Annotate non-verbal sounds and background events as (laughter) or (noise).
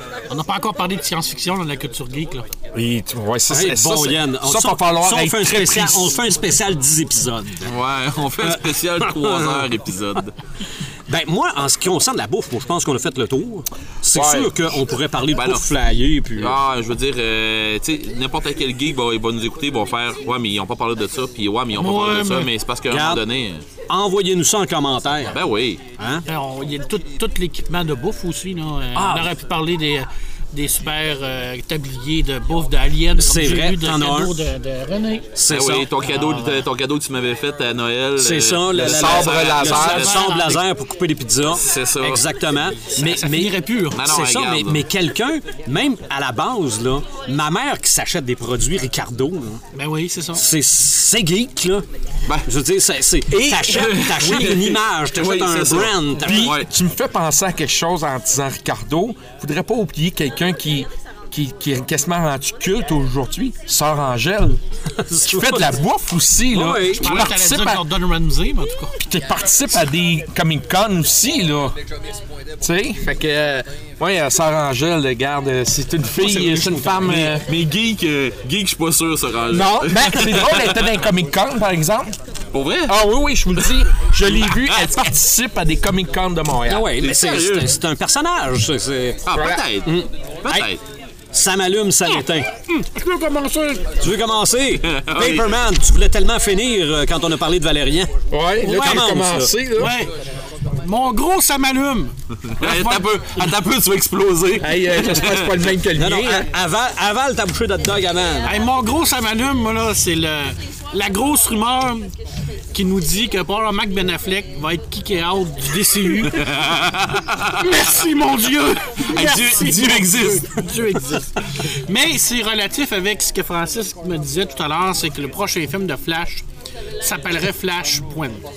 On n'a pas encore parlé de science-fiction, là, de la culture geek. Là. Et tu- ouais, ça, Hey, c'est- ça, bon, c'est- Yann, ça, va falloir ça, on être fait un très spécial, précis. on fait un spécial 10 épisodes. Ouais, on fait un spécial 3 heures épisode. Ben, moi, en ce qui concerne la bouffe, moi, je pense qu'on a fait le tour. C'est Ouais. sûr qu'on pourrait parler de Ben bouffe non. flyer, puis... Ah, je veux dire, euh, tu sais, n'importe quel geek va, il va nous écouter, va faire Ouais, mais ils ont pas parlé de ça, puis ouais, mais ils ont pas Ouais, parlé de ça, mais- mais c'est parce qu'à un moment Regarde. donné. Envoyez-nous ça en commentaire. Ben oui. Hein? Ben, on- Il y a tout, tout l'équipement de bouffe aussi. Là. Euh, Ah. On aurait pu parler des, des super euh, tabliers de bouffe d'Alien. C'est vrai, de t'en as cadeau un. de, de René. C'est Ben ça. oui, ton cadeau, ton cadeau que tu m'avais fait à Noël. C'est euh, ça, le, la- la- sabre la- laser. Le sabre laser pour couper les pizzas. C'est ça. Exactement. Mais, Ça mais, finirait plus. là. Ah non, c'est ça, regarde. mais, mais quelqu'un, même à la base, là, ma mère qui s'achète des produits Ricardo, là, Ben oui, c'est ça. c'est, c'est geek, là. Ben. je veux dire, c'est, c'est- t'achètes, t'achètes une image, t'achètes Oui, un c'est ça. brand. t'achètes- Puis, Ouais. tu me fais penser à quelque chose en disant Ricardo. Faudrait pas oublier quelqu'un qui, qui, qui est quasiment rendu culte aujourd'hui, Sœur Angèle, qui fait de la bouffe aussi. Là. Oui, oui. Qui Je parlais que t'allais participe dire à- Gordon Ramsay, mais en tout cas. Puis tu participes à des Comic Con aussi, là. Tu sais, fait que. euh, Ouais, euh, Sœur Angèle, regarde, euh, c'est une fille, euh, c'est une femme. euh, Mais geek, euh, geek, je suis pas sûr, ça range. Non, mais c'est drôle, elle était dans les Comic Con, par exemple. Pour vrai? Ah oui, oui, je vous le dis, je l'ai vu, elle participe à des Comic Con de Montréal. Ah ouais, mais c'est, sérieux? c'est un- c'est un personnage. ça, c'est- Ah, peut-être. Hey. Peut-être. Ça m'allume, ça l'éteint. Je veux (laughs) commencer. Tu veux commencer? Paperman, tu voulais tellement finir euh, quand on a parlé de Valérien. Ouais, Ouais, là, t'as commence, commencé, là. Ouais. Mon gros, ça m'allume. Hey, Ben, attends un peu, attends un peu, tu vas exploser. Hey, euh, j'espère que c'est pas le même que le Non, non, mien. hein. a- avale, avale ta bouchée d'hot dog avant. Hey, mon gros, ça m'allume, moi, là, c'est le, la grosse rumeur qui nous dit que probablement que Ben Affleck va être kické out du DCU. (laughs) Merci, mon Dieu! Hey, Dieu- Merci, Dieu mon existe. Dieu. Dieu existe. Mais c'est relatif avec ce que Francis me disait tout à l'heure, c'est que le prochain film de Flash s'appellerait Flashpoint.